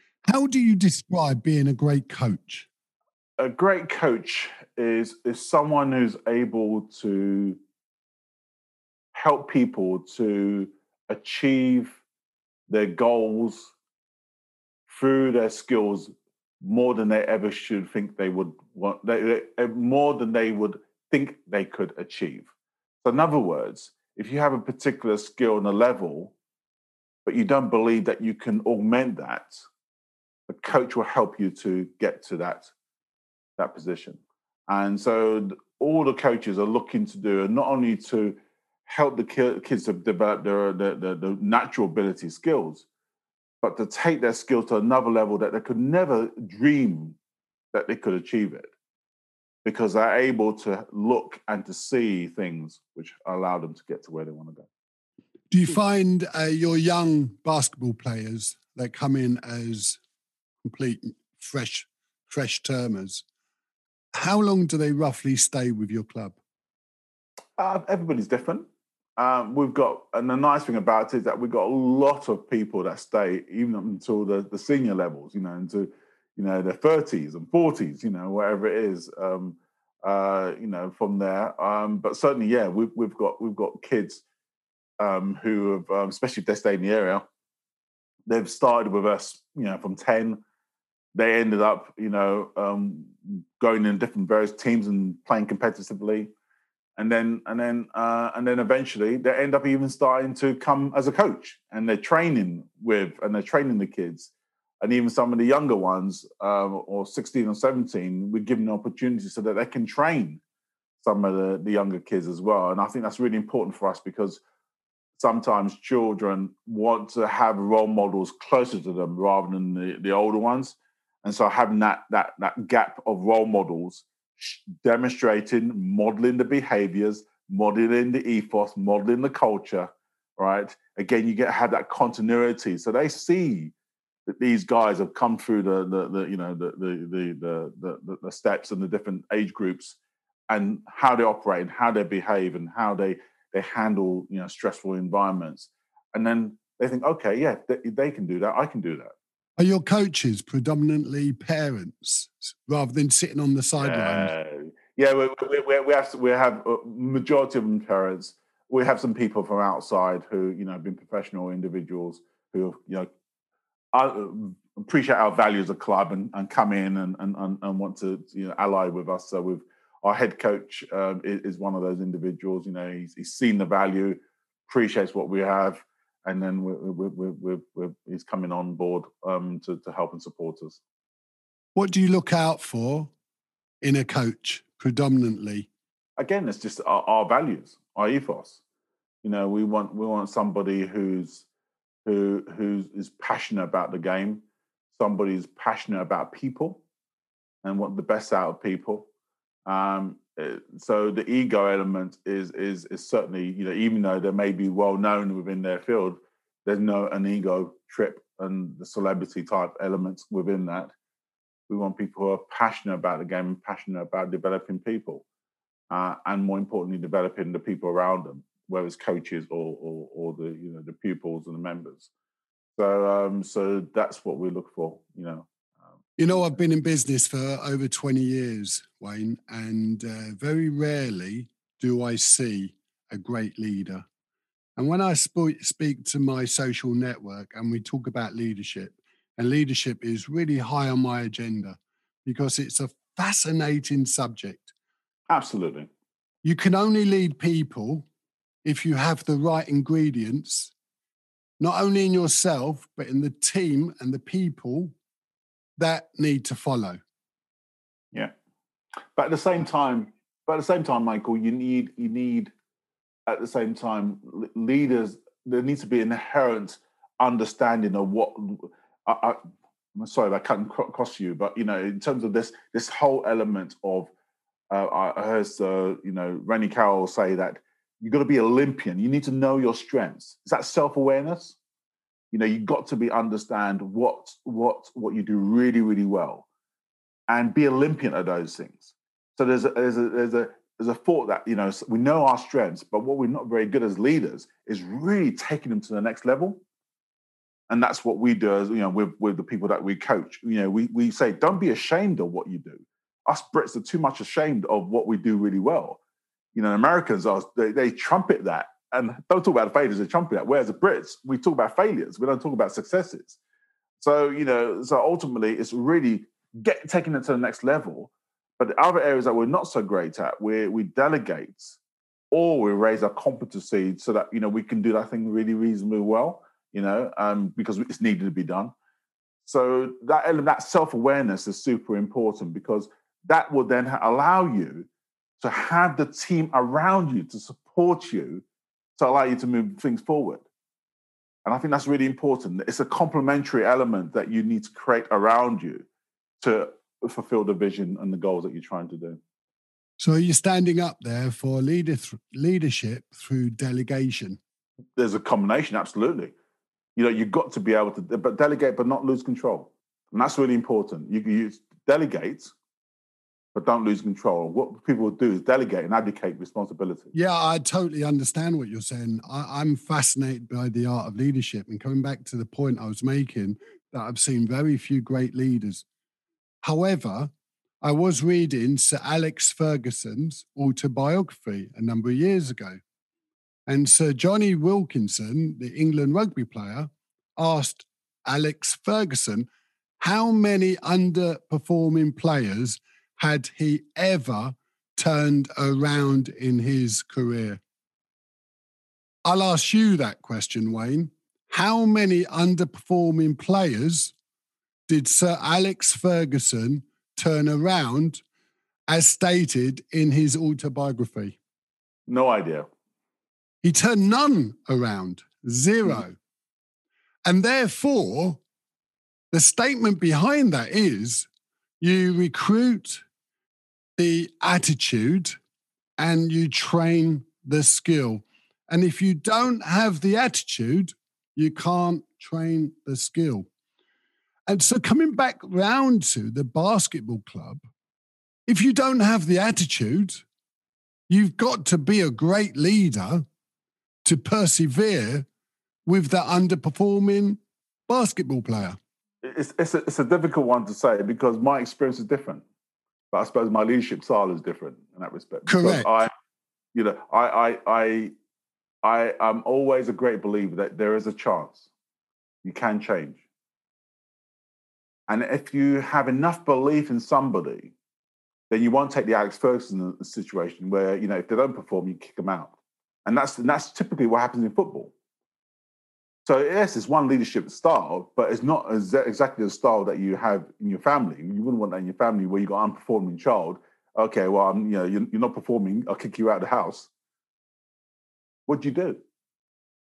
How do you describe being a great coach? A great coach is is someone who's able to help people to achieve their goals through their skills more than they ever should think they would want they, eh, more than they would think they could achieve in other words, if you have a particular skill and a level, but you don't believe that you can augment that, the coach will help you to get to that that position. And so all the coaches are looking to do, and not only to help the kids to develop their, their, their, their natural ability skills, but to take their skills to another level that they could never dream that they could achieve it because they're able to look and to see things which allow them to get to where they want to go. Do you find uh, your young basketball players that come in as complete fresh fresh termers how long do they roughly stay with your club? Uh, everybody's different. Um, we've got, and the nice thing about it is that we've got a lot of people that stay even up until the, the senior levels, you know, into, you know, their 30s and 40s, you know, whatever it is, um, uh, you know, from there. Um, but certainly, yeah, we've, we've got we've got kids um, who have, um, especially if they stay in the area, they've started with us, you know, from 10 they ended up, you know, um, going in different various teams and playing competitively, and then and then uh, and then eventually they end up even starting to come as a coach, and they're training with and they're training the kids, and even some of the younger ones, um, or sixteen or seventeen, we give them opportunities so that they can train some of the, the younger kids as well, and I think that's really important for us because sometimes children want to have role models closer to them rather than the, the older ones and so having that that that gap of role models, demonstrating, modeling the behaviors, modeling the ethos, modeling the culture, right? Again, you get have that continuity. So they see that these guys have come through the the, the you know the the, the the the steps and the different age groups and how they operate and how they behave and how they they handle you know stressful environments and then they think okay yeah they, they can do that i can do that are your coaches predominantly parents rather than sitting on the sideline? Uh, yeah, we, we, we, have we have a majority of them parents. We have some people from outside who you know have been professional individuals who have you know uh, appreciate our values a club and, and come in and, and, and want to you know ally with us. So with our head coach um, is, one of those individuals. You know, he's, he's seen the value, appreciates what we have and then we're, we're, we're, we're, he's coming on board um, to, to help and support us. What do you look out for in a coach predominantly? Again, it's just our, our values, our ethos. You know, we want we want somebody who's who who is passionate about the game, somebody who's passionate about people, and want the best out of people. Um, uh, so the ego element is is is certainly you know even though they may be well known within their field, there's no an ego trip and the celebrity type elements within that. We want people who are passionate about the game and passionate about developing people, uh, and more importantly, developing the people around them, whether it's coaches or, or or the you know the pupils and the members. So um, so that's what we look for, you know. You know, I've been in business for over 20 years, Wayne, and uh, very rarely do I see a great leader. And when I sp- speak to my social network and we talk about leadership, and leadership is really high on my agenda because it's a fascinating subject. Absolutely. You can only lead people if you have the right ingredients, not only in yourself, but in the team and the people that need to follow. Yeah, but at the same time, but at the same time, Michael, you need you need at the same time leaders. There needs to be inherent understanding of what. I, am sorry I cut across you, but you know, in terms of this this whole element of, uh, I heard uh, you know Randy Carroll say that you've got to be Olympian. You need to know your strengths. Is that self awareness? you know you've got to be understand what what what you do really really well and be olympian at those things so there's a there's a there's a there's a thought that you know we know our strengths but what we're not very good as leaders is really taking them to the next level and that's what we do as you know with with the people that we coach you know we we say don't be ashamed of what you do us brits are too much ashamed of what we do really well you know americans are they, they trumpet that and don't talk about failures and trumpet that. Whereas the Brits, we talk about failures. We don't talk about successes. So, you know, so ultimately it's really get taking it to the next level. But the other areas that we're not so great at, where we delegate or we raise our competency so that, you know, we can do that thing really reasonably well. you know, um, because it's needed to be done. So that element, that self awareness is super important because that will then allow you to have the team around you to support you to allow you to move things forward. And I think that's really important. It's a complementary element that you need to create around you to fulfill the vision and the goals that you're trying to do. So you're standing up there for leader th- leadership through delegation? There's a combination, absolutely. You know, you've got to be able to but delegate but not lose control. And that's really important. You, you delegate, but don't lose control. What people do is delegate and abdicate responsibility. Yeah, I totally understand what you're saying. I, I'm fascinated by the art of leadership. And coming back to the point I was making, that I've seen very few great leaders. However, I was reading Sir Alex Ferguson's autobiography a number of years ago. And Sir Jonny Wilkinson, the England rugby player, asked Alex Ferguson how many underperforming players had he ever turned around in his career? I'll ask you that question, Wayne. How many underperforming players did Sir Alex Ferguson turn around as stated in his autobiography? No idea. He turned none around, zero. Mm. And therefore, the statement behind that is you recruit the attitude and you train the skill. And if you don't have the attitude, you can't train the skill. And so, coming back round to the basketball club, if you don't have the attitude, you've got to be a great leader to persevere with that underperforming basketball player. It's, it's, a, it's a difficult one to say because my experience is different. But I suppose my leadership style is different in that respect. Correct. I, you know, I, I, I, I am always a great believer that there is a chance you can change. And if you have enough belief in somebody, then you won't take the Alex Ferguson situation where, you know, if they don't perform, you kick them out. And that's, and that's typically what happens in football. So yes, it's one leadership style, but it's not exactly the style that you have in your family. You wouldn't want that in your family where you got an unperforming child. Okay, well, I'm, you know, you're, you're not performing. I'll kick you out of the house. What do you do?